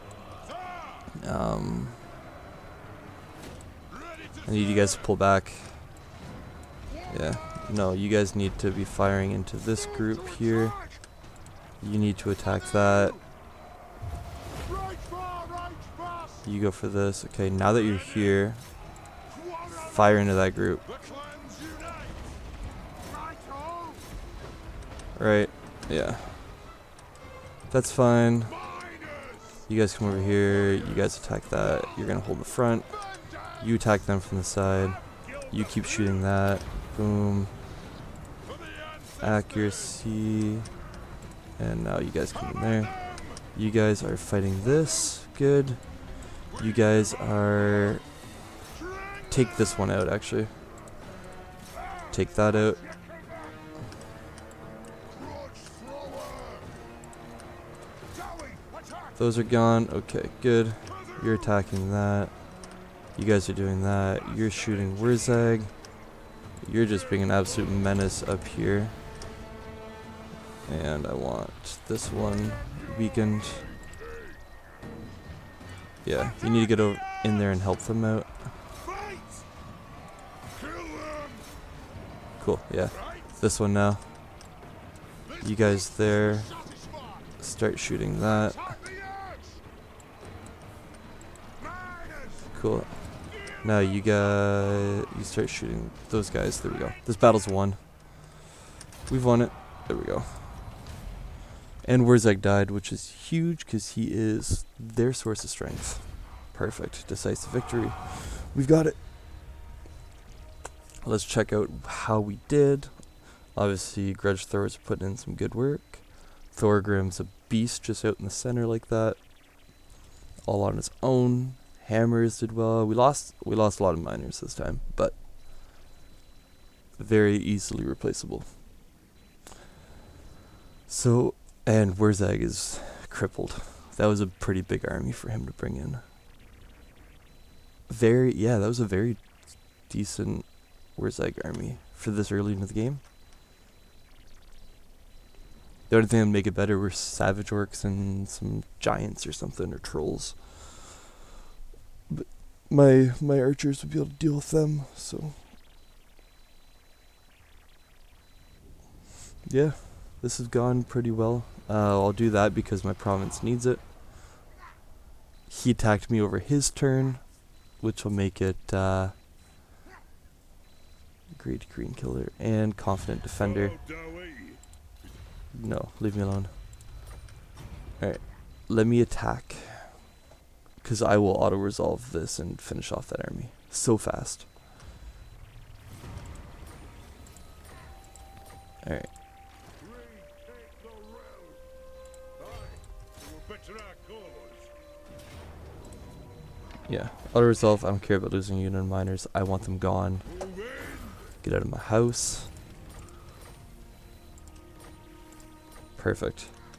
Um, I need you guys to pull back. Yeah. No, you guys need to be firing into this group here. You need to attack that. Right far, right fast! You go for this. Okay, now that you're here, fire into that group. Right? Yeah. That's fine. You guys come over here. You guys attack that. You're gonna hold the front. You attack them from the side. You keep shooting that. Boom. Accuracy and now you guys come in there you guys are fighting this good you guys are take this one out actually. Take that out. Those are gone. Okay good. You're attacking that. You guys are doing that. You're shooting Wurzag you're just being an absolute menace up here. And I want this one weakened yeah you need to get over in there and help them out. Cool yeah. This one now. You guys there. Start shooting that. Cool. Now you guys you start shooting those guys. There we go. This battle's won. We've won it. There we go. And Wurzag died, which is huge because he is their source of strength. Perfect. Decisive victory. We've got it. Let's check out how we did. Obviously, Grudge Thrower's putting in some good work. Thorgrim's a beast just out in the center like that. All on his own. Hammers did well. We lost we lost a lot of miners this time, but very easily replaceable. So and Wurzag is crippled. That was a pretty big army for him to bring in. Very yeah, that was a very decent Wurzag army for this early into the game. The only thing that would make it better were savage orcs and some giants or something or trolls. But my my archers would be able to deal with them, so yeah, this has gone pretty well. Uh, I'll do that because my province needs it. He attacked me over his turn, which will make it uh, great green killer and confident defender. No, leave me alone. Alright, let me attack. Because I will auto-resolve this and finish off that army. So fast. Alright. Yeah, auto-resolve, I don't care about losing unit miners. I want them gone. Get out of my house. Perfect.